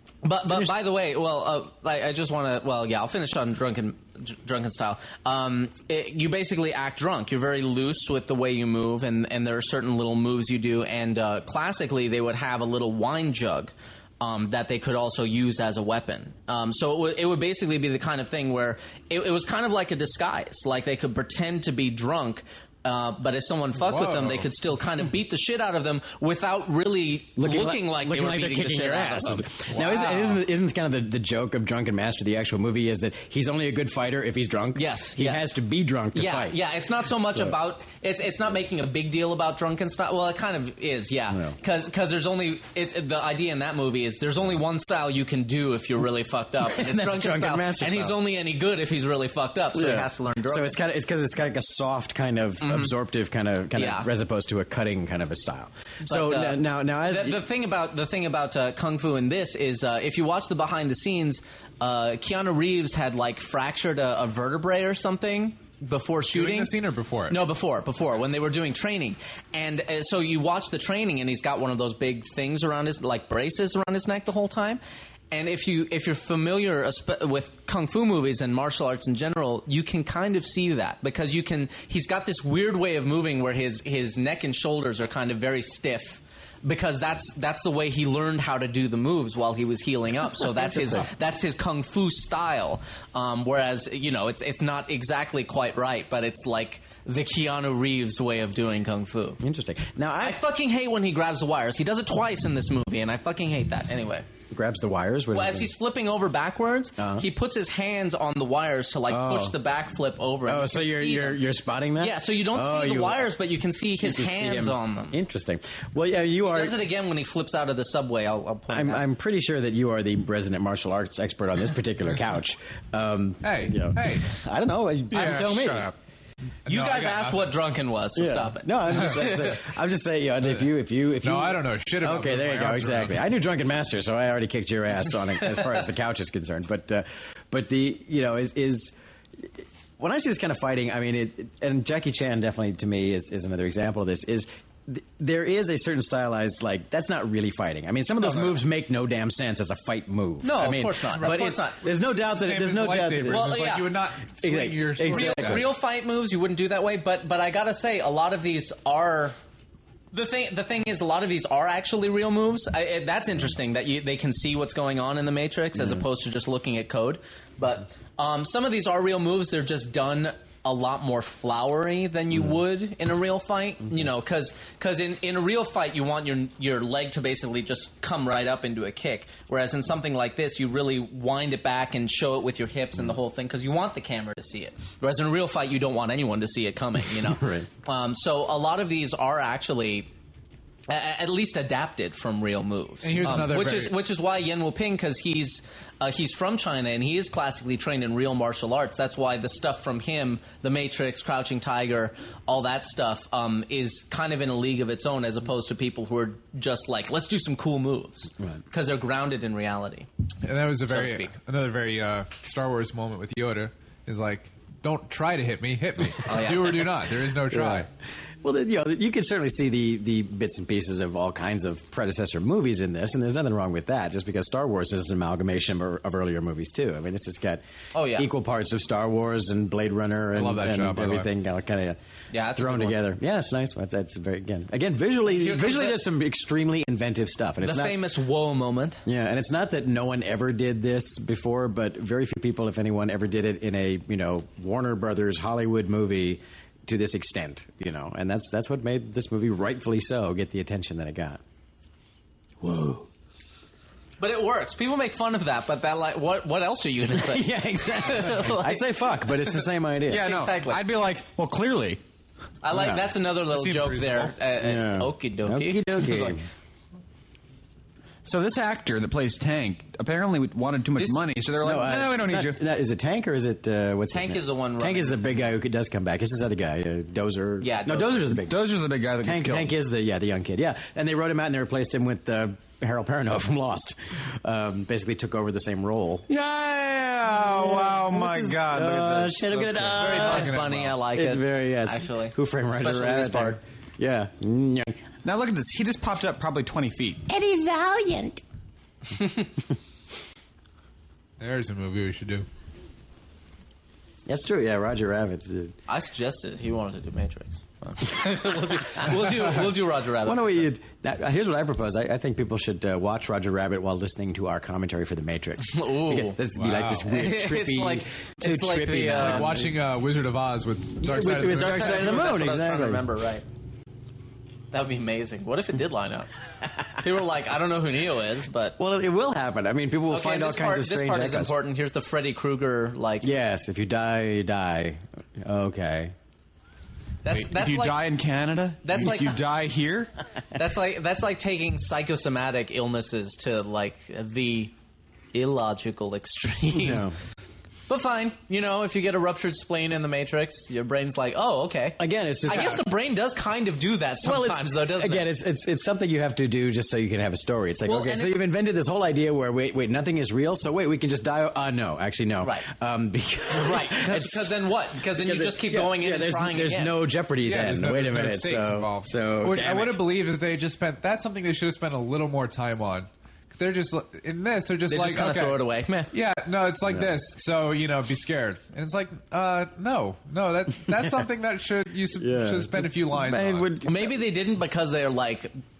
but but by the way, well, uh, I, I just want to. Well, yeah, I'll finish on drunken dr- drunken style. Um, it, you basically act drunk. You're very loose with the way you move, and and there are certain little moves you do. And uh, classically, they would have a little wine jug. Um, that they could also use as a weapon. Um, so it, would it would basically be the kind of thing where it, it was kind of like a disguise. Like they could pretend to be drunk, uh, but if someone fucked with them, Whoa. they could still kind of beat the shit out of them without really looking, like, they were they're beating the kicking shit your out of ass. them. Now, isn't, isn't, isn't kind of the, the joke of Drunken Master, the actual movie, is that he's only a good fighter if he's drunk? Yes, He yes. has to be drunk to yeah, fight. Yeah, it's not so much about it's it's not making a big deal about drunken style. Well, it kind of is, yeah, No. because there's only it, it- the idea in that movie is there's only one style you can do if you're really fucked up, and it's that's drunken, drunken style, master and he's style. only any good if he's really fucked up, so he has to learn drunken. So it's kind of it's because it's kind of like a soft kind of absorptive kind of kind Yeah. of as opposed to a cutting kind of a style. so But, uh, n- now now as the, the thing about the thing about uh, kung fu in this is uh, if you watch the behind the scenes, uh, Keanu Reeves had like fractured a, a vertebrae or something before shooting. the scene or before it? No, before before when they were doing training, and uh, so you watch the training and he's got one of those big things around his like braces around his neck the whole time. And if you if you're familiar espe- with kung fu movies and martial arts in general, you can kind of see that because you can. He's got this weird way of moving where his his neck and shoulders are kind of very stiff because that's that's the way he learned how to do the moves while he was healing up. So that's his that's his kung fu style. Um, whereas you know it's it's not exactly quite right, but it's like the Keanu Reeves way of doing kung fu. interesting. Now I, I fucking hate when he grabs the wires. He does it twice in this movie, and I fucking hate that. Anyway. grabs the wires. What Well, does as he he's flipping over backwards, Uh-huh. he puts his hands on the wires to like push the backflip over. and do? oh, you so can you're see you're them. you're spotting that? yeah. So you don't Oh, see the you- wires, but you can see his you see hands him. on them. Interesting. Well, yeah, you are. Does it again when he flips out of the subway? I'll, I'll point I'm, out. I'm pretty sure that you are the resident martial arts expert on this particular couch. Um, Hey, you know. hey. I don't know. You Yeah, tell me. shut up. You No, I guys got asked nothing. what drunken was, so Yeah. stop it. No, I'm just, I'm just saying. I'm just saying, you know, if you, if you, if No, you, I don't know shit about Okay, moving there you my go. arms Exactly. around. I knew Drunken Master, so I already kicked your ass on it as far as the couch is concerned. But, uh, but the you know is is when I see this kind of fighting, I mean, it, it- and Jackie Chan definitely to me is, is another example of this. Is th- there is a certain stylized like that's not really fighting. I mean, some of those moves make no damn sense as a fight move. No, I of mean, course not. Of But course it's- not. There's no doubt that it, Same there's as no doubt that it, lightsabers. Well, It's like yeah. you would not swing Exact- your sword exactly. like that. real fight moves you wouldn't do that way but but i gotta say a lot of these are the thing the thing is a lot of these are actually real moves I, it, that's interesting that you, they can see what's going on in the matrix Mm-hmm. as opposed to just looking at code but um, some of these are real moves they're just done a lot more flowery than Mm-hmm. you would in a real fight you know because in, in a real fight you want your your leg to basically just come right up into a kick whereas in something like this you really wind it back and show it with your hips and the whole thing because you want the camera to see it whereas in a real fight you don't want anyone to see it coming you know Right. um, so a lot of these are actually a- a- at least adapted from real moves. And here's Um, another which very- is which is why Yen Wu Ping, because he's uh, he's from China and he is classically trained in real martial arts. That's why the stuff from him, The Matrix, Crouching Tiger, all that stuff, um, is kind of in a league of its own, as opposed to people who are just like, let's do some cool moves, because they're grounded in reality. And that was a so to very speak. another very uh, Star Wars moment with Yoda is like, don't try to hit me, hit me. Oh, yeah. Do or do not. There is no try. Well, then, you know, you can certainly see the the bits and pieces of all kinds of predecessor movies in this, and there's nothing wrong with that. Just because Star Wars is an amalgamation of, of earlier movies too. I mean, this has got Oh, yeah. equal parts of Star Wars and Blade Runner and, love that and shot, by the way. everything kind of Yeah, that's a thrown good one. together. Yeah, it's nice. That's, that's very again again visually Here comes visually the- there's some extremely inventive stuff, and The it's not famous "whoa" moment. yeah, and it's not that no one ever did this before, but very few people, if anyone, ever did it in a you know Warner Brothers Hollywood movie to this extent. You know, and that's that's what made this movie, rightfully so, get the attention that it got. But it works. People make fun of that, but that like, what what else are you gonna say? Yeah, exactly. I'd say fuck, but it's the same idea. Yeah, no. Exactly. I'd be like, well, clearly. I like Yeah. that's another little seems joke reasonable. there. Uh, uh, Okie dokie. Okey-dokey. Like, So this actor that plays Tank apparently wanted too much This- money, so they're like, no, uh, we don't it's need not- you. no, is it Tank or is it uh, what's his Tank name? is the one Tank running. is the big guy who could- does come back. It's this other guy, uh, Dozer. Yeah, no, Dozer. Dozer's the big. Dozier's the big guy that Tank, gets killed. Tank is the yeah the young kid yeah, and they wrote him out and they replaced him with uh, Harold Perrineau from Lost. Um, basically took over the same role. yeah! Wow, my This is- God. Look at uh, this. shit, look at it. Uh, very Bugs Bunny. I like it. It's very yes. Actually, Who Framed Roger Especially Rabbit? this part. Yeah. Mm, Now look at this. He just popped up probably 20 feet. Eddie Valiant. There's a movie we should do. That's true. Yeah, Roger Rabbit. I suggested he wanted to do Matrix. we'll, do, we'll do we'll do Roger Rabbit. Why don't we? Now, uh, here's what I propose. I, I think people should uh, watch Roger Rabbit while listening to our commentary for The Matrix. Ooh. Because That'd be like this weird It's trippy, like- too it's like trippy. the, It's uh, nonsense. like watching uh, Wizard of Oz with Dark With- Side of the with Moon. Dark Side of the That's Moon, what I was trying to exactly. remember right. That would be amazing. What if it did line up? People were like, I don't know who Neo is, but Well, it will happen. I mean, people will okay, find all this kinds part of this strange part is echoes. important. Here's the Freddy Krueger like. Yes, if you die, you die. Okay. that's that's if you like die in Canada, that's if like- you die here, that's like that's like taking psychosomatic illnesses to like the illogical extreme. No. But fine, you know, if you get a ruptured spleen in the Matrix, your brain's like, oh, okay. Again, it's just I guess the brain does kind of do that Well, sometimes, it's- though, doesn't again, it? it's it's it's something you have to do just so you can have a story. It's like Well, okay, and so it's- you've invented this whole idea where wait wait nothing is real, so wait we can just die. Uh, no, actually no, Right. Um, because right? it's- Because then what? Because then you because just it- keep yeah, going in yeah, and there's, trying There's again. no jeopardy. Yeah, then there's no, wait a there's no minute. stakes so involved. so Which I damn would it. have believed is they just spent. That's something they should have spent a little more time on. They're just li- in this. They're just They like just kind of okay. throw it away. Meh. Yeah, no, it's like this. So you know, be scared. And it's like, uh, no, no, that that's something that should you s- Yeah. should spend a few lines. I on. would- Maybe they didn't because they're like.